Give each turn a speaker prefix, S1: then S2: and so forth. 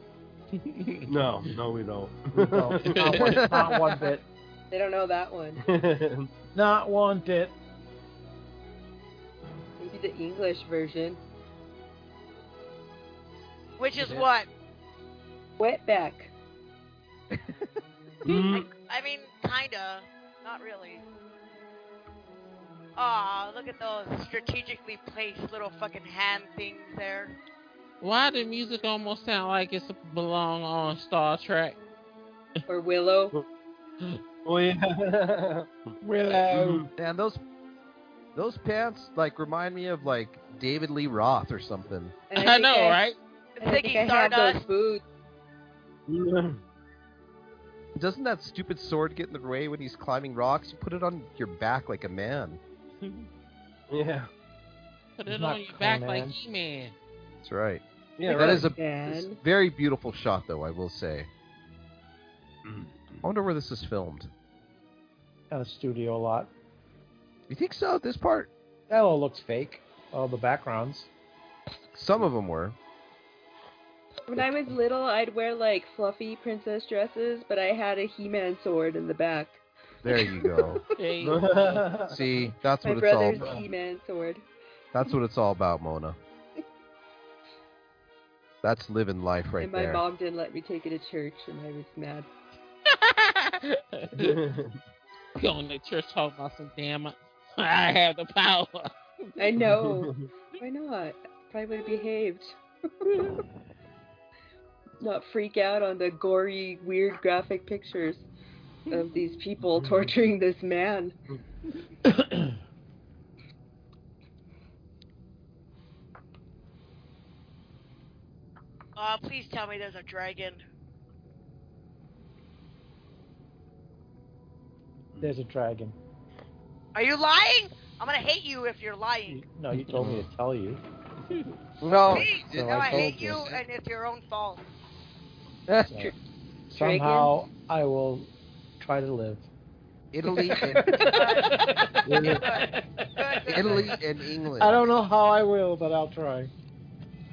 S1: No, no, we don't.
S2: No, not, one, not one bit.
S3: They don't know that one.
S2: Not one bit.
S3: Maybe the English version.
S4: Which is what?
S3: Wetback. Mm-hmm.
S1: Mm.
S4: I mean, kinda. Not really. Aw, look at those strategically placed little fucking hand things there.
S5: Why the music almost sound like it's belong on Star Trek?
S3: Or Willow.
S1: Oh yeah.
S2: Willow.
S6: Man, those those pants like remind me of like David Lee Roth or something.
S3: And
S5: I,
S3: think
S5: know, right?
S3: I think
S4: Ziggy
S3: I have
S4: Stardust.
S3: those boots.
S1: Mm,
S6: Doesn't that stupid sword get in the way when he's climbing rocks? You put it on your back like a man.
S1: yeah.
S5: Put it
S2: Not
S5: on your back
S2: Conan.
S5: like He Man.
S6: That's right.
S1: Yeah.
S6: That
S1: Right.
S6: is a
S3: Man.
S6: it's a very beautiful shot, though. I will say. I wonder where this is filmed.
S2: On a studio lot.
S6: You think so? This part?
S2: That all looks fake. All the backgrounds.
S6: Some of them were.
S3: When I was little, I'd wear like fluffy princess dresses, but I had a He-Man sword in the back.
S6: There you go.
S5: Hey,
S6: See, that's
S3: My
S6: what it's all.
S3: brother's
S6: About.
S3: He-Man sword.
S6: That's what it's all about, Mona. That's living life right
S3: and my
S6: there.
S3: mom didn't let me take it to church, and I was mad.
S5: going to church talking about some damn. I have the power.
S3: I know. Why not? Probably would have behaved. not freak out on the gory, weird graphic pictures of these people torturing this man.
S4: Aw, please tell me there's a dragon.
S2: There's a dragon.
S4: Are you lying? I'm gonna hate you if you're
S3: Mm.
S4: lying.
S2: No, you told me to tell you.
S6: No,
S4: Please,
S2: so
S4: no,
S2: I
S4: I hate
S2: told
S4: you,
S2: you.
S4: and it's your own fault.
S6: that's
S2: So,
S6: true.
S2: Somehow I will try to live.
S6: Italy, and,
S4: Good, good,
S6: Italy,
S4: good.
S6: and England.
S2: I don't know how I will, but I'll try.